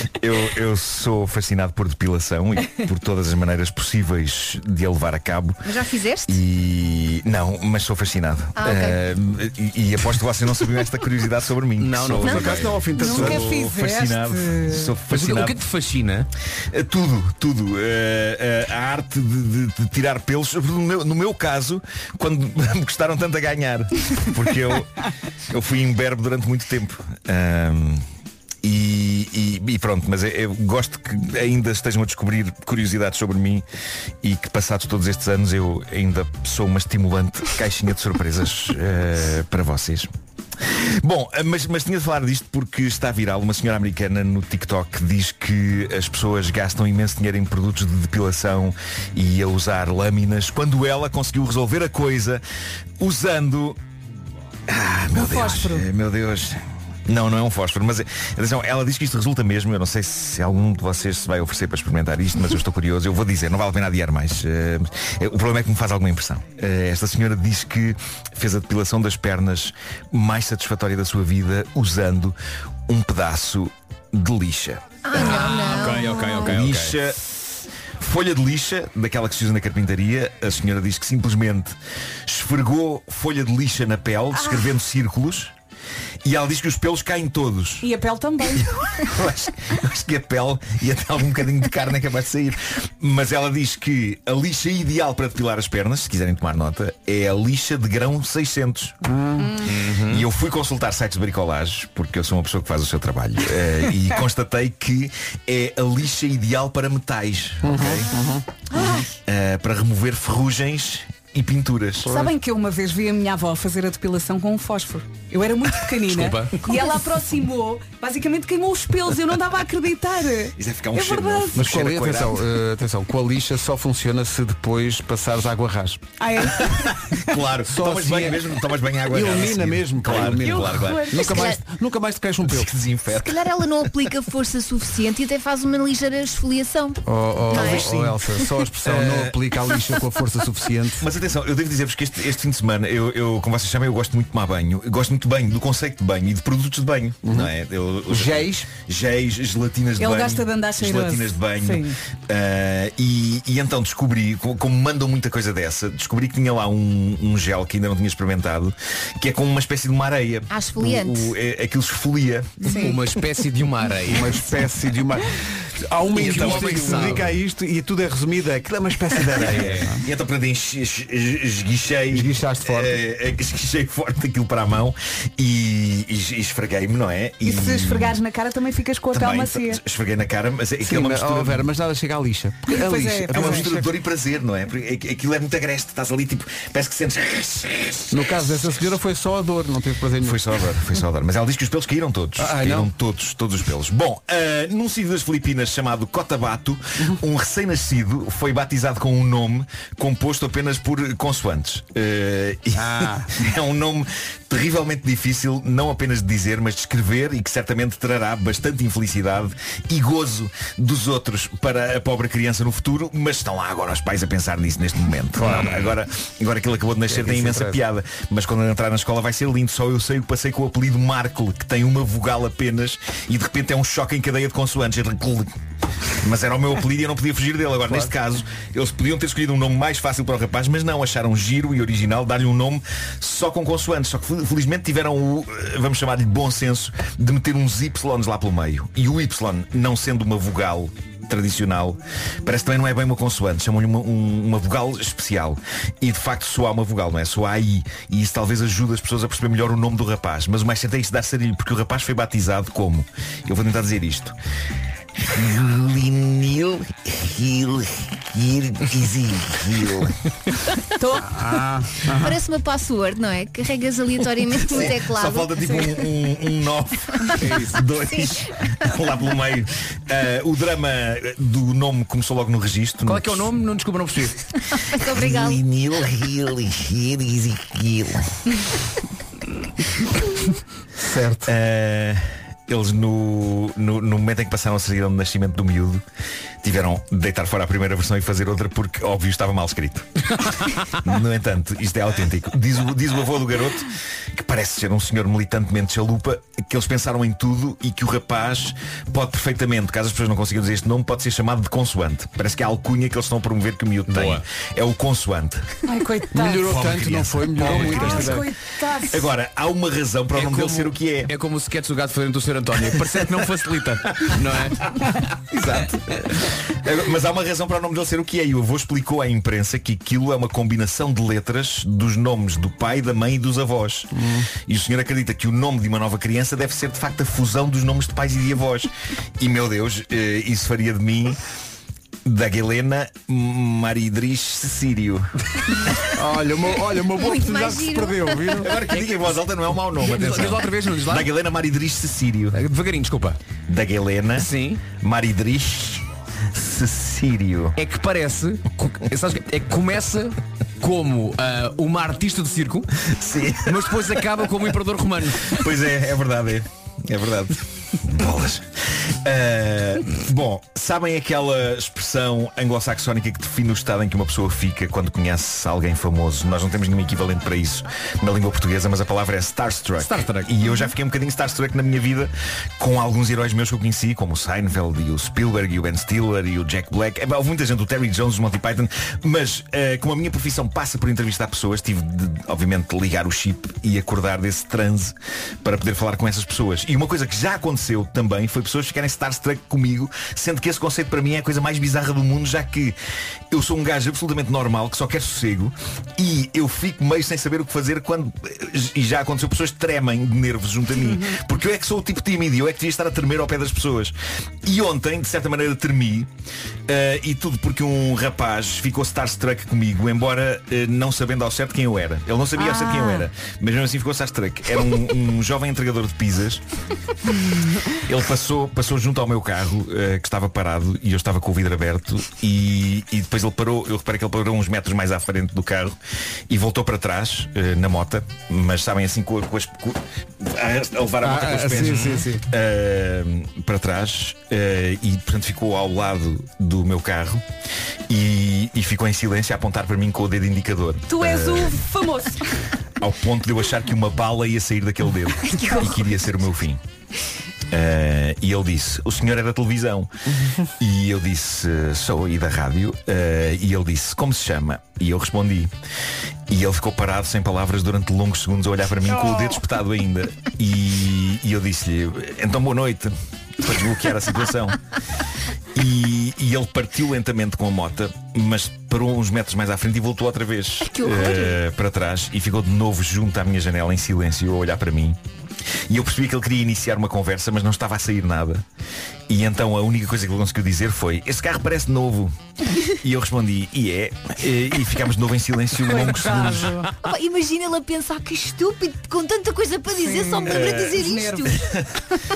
eu, eu sou fascinado por depilação e por todas as maneiras possíveis de a levar a cabo. Mas já fizeste? E não, mas sou fascinado. Ah, ok. Ah, e, e aposto que vocês não sabiam esta curiosidade sobre mim. Não, não, Sou- por acaso não, ao fim de tantos Nunca anos. Sou fizeste. fascinado. Sou Mas o que- fascinado. o que é que te fascina? Ah, Tudo, tudo. Ah, ah, a arte de, de- de tirar pelos, no meu, no meu caso, quando me custaram tanto a ganhar. Porque eu, eu fui imberbe durante muito tempo. Ah, E, e- e pronto, mas eu, eu gosto que ainda estejam a descobrir curiosidades sobre mim e que passados todos estes anos eu ainda sou uma estimulante caixinha de surpresas eh, para vocês. Bom, eh, mas, mas tinha de falar disto porque está viral. Uma senhora americana no TikTok diz que as pessoas gastam imenso dinheiro em produtos de depilação e a usar lâminas quando ela conseguiu resolver a coisa usando ah, meu Deus. eh, Meu Deus. Não, não é um fósforo, mas eh, atenção, ela diz que isto resulta mesmo, eu não sei se algum de vocês se vai oferecer para experimentar isto, mas eu estou curioso, eu vou dizer, não vale a pena adiar mais. Eh, eh, o problema é que me faz alguma impressão. Eh, esta senhora diz que fez a depilação das pernas mais satisfatória da sua vida usando um pedaço de lixa. ok, ok, ok. ok. Lixa, folha de lixa, daquela que se usa na carpintaria, a senhora diz que simplesmente esfregou folha de lixa na pele, descrevendo círculos, e ela diz que os pelos caem todos. E a pele também. Eu acho, eu acho que a pele e até algum bocadinho de carne é capaz de sair. Mas ela diz que a lixa ideal para depilar as pernas, se quiserem tomar nota, é a lixa de grão 600. Hum. E eu fui consultar sites de bricolagem, porque eu sou uma pessoa que faz o seu trabalho, eh, e constatei que é a lixa ideal para metais, Uhum, ok? Eh, para remover ferrugens e pinturas. Sabem que eu uma vez vi a minha avó fazer a depilação com um fósforo. Eu era muito pequenina Desculpa. e ela aproximou, basicamente queimou os pelos, eu não dava a acreditar. Isso é ficar um é cheiro verdade. novo. Mas com a, Cheira a coirante. atenção, eh, atenção, com a lixa só funciona se depois passares água ras. Ah, é? Claro, Só tomas assim bem é. mesmo, tomas bem água. Ilumina nela a seguir. mesmo, pá, claro, ilumina. claro, claro. Que Nunca mais, nunca mais te queixa um pelo. Se Desinfeta. calhar ela não aplica força suficiente e até faz uma ligeira esfoliação. Oh, oh, Não é? oh, oh, Elsa, só a expressão não Eh, aplica a lixa com a força suficiente. Mas atenção, eu devo dizer-vos que este, este fim de semana, eu, eu, como vocês sabem, eu gosto muito de tomar banho. Eu gosto muito de banho, do conceito de banho e de produtos de banho. Não é? Eu, Uhum. eu- Géis? Géis, gelatinas de Ele banho. gosta de andar cheiroso. Gelatinas de banho. Sim. Ah, e, e então descobri, co- como mandam muita coisa dessa, descobri que tinha lá um, um gel que ainda não tinha experimentado, que é com uma espécie de uma areia. Ah, esfoliante. O- o- é- aquilo esfolia. Sim. Uma espécie de uma areia. Uma espécie de uma. Há um uma E então, indústria que se sabe. dedica a isto e tudo é resumido. Aquilo é uma espécie de areia. É. E então pronto, es- es- es- esguichei Esguichaste forte Esguichei forte aquilo para a mão E, e es- esfreguei-me, não é? E se esfregares na cara também ficas com a pele também, macia. t- esfreguei na cara Mas aquilo Sim, é uma mas, mistura oh, Vera, mas nada chega à lixa. Porque a Pois é, lixa, É uma pois é. mistura de dor e prazer, não é? Porque aqu- Aquilo é muito agreste, estás ali tipo, parece que sentes. No caso dessa senhora foi só a dor, não teve prazer nenhum. Foi só a dor, foi só a dor. Mas ela diz que os pelos caíram todos. Ah, caíram não? todos, todos os pelos. Bom, ah, num sítio das Filipinas chamado Cotabato, Uhum. um recém-nascido foi batizado com um nome composto apenas por consoantes. Eh, e Ah. É um nome terrivelmente difícil, não apenas de dizer, mas de escrever e que certamente trará bastante infelicidade e gozo dos outros para a pobre criança no futuro, mas estão lá agora os pais a pensar nisso neste momento. Não, agora, agora aquilo acabou de nascer É que tem isso imensa interessa. piada piada. Mas quando ele entrar na escola vai ser lindo. Só eu sei o que passei com o apelido Marco, que tem uma vogal apenas e de repente é um choque em cadeia de consoantes. Ele- Mas era o meu apelido e eu não podia fugir dele. Agora, neste caso, eles podiam ter escolhido um nome mais fácil para o rapaz, mas não, acharam giro e original dar-lhe um nome só com consoantes. Só que fel- felizmente tiveram o, eh, vamos chamar-lhe bom senso, de meter uns Ys lá pelo meio. E o Y, não sendo uma vogal, tradicional parece que também não é bem uma consoante chamam-lhe uma, um- uma vogal especial e de facto soa uma vogal não é soa aí e isso talvez ajude as pessoas a perceber melhor o nome do rapaz mas o mais certo é isso dar sarilho porque o rapaz foi batizado como eu vou tentar dizer isto Linil Hil Tô- ah, Parece uma password, não é? Carregas aleatoriamente no teclado. Só falta tipo um, um, um 9 2 lá pelo meio. Ah, o drama do nome começou logo no registro. Qual no- é que é o nome? Não desculpa, não percebi. Muito obrigada. Certo. Eh, eles no, no, no momento em que passaram a certidão de nascimento do miúdo tiveram de deitar fora a primeira versão e fazer outra porque óbvio estava mal escrito. no entanto, isto é autêntico. Diz o, diz o avô do garoto, que parece ser um senhor militantemente chalupa, que eles pensaram em tudo e que o rapaz pode perfeitamente, caso as pessoas não consigam dizer este nome, pode ser chamado de consoante. Parece que é a alcunha que eles estão a promover que o miúdo tem. É o consoante. Ai, coitado. Melhorou Pobre tanto, não criança. foi? Melhorou Pobre muito criança. esta ideia. Ah, Coitado. é. Agora, há uma razão para o nome dele ser o que é. É como o sketch do gato fazendo do Sr. António. Parece que não facilita, não é? Exato. Agora, Mas há uma razão para o nome dele ser o que é. E o avô explicou à imprensa que aquilo é uma combinação de letras dos nomes do pai, da mãe e dos avós. E o senhor acredita que o nome de uma nova criança deve ser de facto a fusão dos nomes de pais e de avós. E meu Deus, eh, isso faria de mim da Helena Maridris Cecírio. Olha, uma, olha, uma boa oportunidade Muito mais que se giro. perdeu, viu? Agora que diga em voz alta não é um mau nome. Diz- atenção. diz lá outra vez, Nuno, diz lá. Da Helena Maridris Cecírio. É, Devagarinho, desculpa. Da Helena Sim. Maridris Cecírio. É que parece, co- sabes que- é que começa como ah, uma artista de circo, mas depois acaba como um imperador romano. Pois é, é verdade. É, é verdade. Bolas. Ah, bom, sabem aquela expressão anglo-saxónica que define o estado em que uma pessoa fica quando conhece alguém famoso? Nós não temos nenhum equivalente para isso na língua portuguesa, mas a palavra é starstruck. starstruck. E eu já fiquei um bocadinho starstruck na minha vida com alguns heróis meus que eu conheci, como o Seinfeld e o Spielberg e o Ben Stiller e o Jack Black. É, pá, houve muita gente, o Terry Jones, o Monty Python, mas ah, como a minha profissão passa por entrevistar pessoas, tive de, obviamente, ligar o chip e acordar desse transe para poder falar com essas pessoas. E uma coisa que já aconteceu também foi pessoas ficarem starstruck comigo, sendo que esse conceito para mim é a coisa mais bizarra do mundo, já que eu sou um gajo absolutamente normal, que só quer sossego, e eu fico meio sem saber o que fazer quando. E já aconteceu, pessoas tremem de nervos junto a mim. Porque eu é que sou o tipo tímido, e eu é que devia estar a tremer ao pé das pessoas. E ontem, de certa maneira, tremi, eh, e tudo porque um rapaz ficou starstruck comigo, embora eh, não sabendo ao certo quem eu era. Ele não sabia ao certo quem eu Ah. era. Mas mesmo assim ficou Sastrack. Era um, um jovem entregador de pizzas. Ele passou, passou junto ao meu carro, eh, que estava parado, e eu estava com o vidro aberto, e, e depois ele parou, eu reparei que ele parou uns metros mais à frente do carro e voltou para trás, eh, na mota, mas sabem assim com, a- com as. com- a- a levar a mota Ah, com os ah, pés sim, sim, sim. eh, para trás eh, e portanto ficou ao lado do meu carro e, e ficou em silêncio a apontar para mim com o dedo indicador. Tu és o Eh, famoso. ao ponto de eu achar que uma bala ia sair daquele dedo e que iria ser o meu fim. Ah, e ele disse, o senhor é da televisão. E eu disse, "Eh, sou e da rádio. Ah, e ele disse, como se chama? E eu respondi. E ele ficou parado sem palavras durante longos segundos a olhar para mim com o dedo espetado ainda. E, e eu disse-lhe, então boa noite, para desbloquear a situação. E, e ele partiu lentamente com a mota, mas parou uns metros mais à frente e voltou outra vez que horror. eh, para trás e ficou de novo junto à minha janela em silêncio a olhar para mim. E eu percebi que ele queria iniciar uma conversa, mas não estava a sair nada. E então a única coisa que ele conseguiu dizer foi Esse carro parece novo. E eu respondi, e é. E, e ficámos de novo em silêncio longos segundos. Opa, imagina ele a pensar "Ah, que estúpido, com tanta coisa para dizer, só me lembra Eh, dizer isto.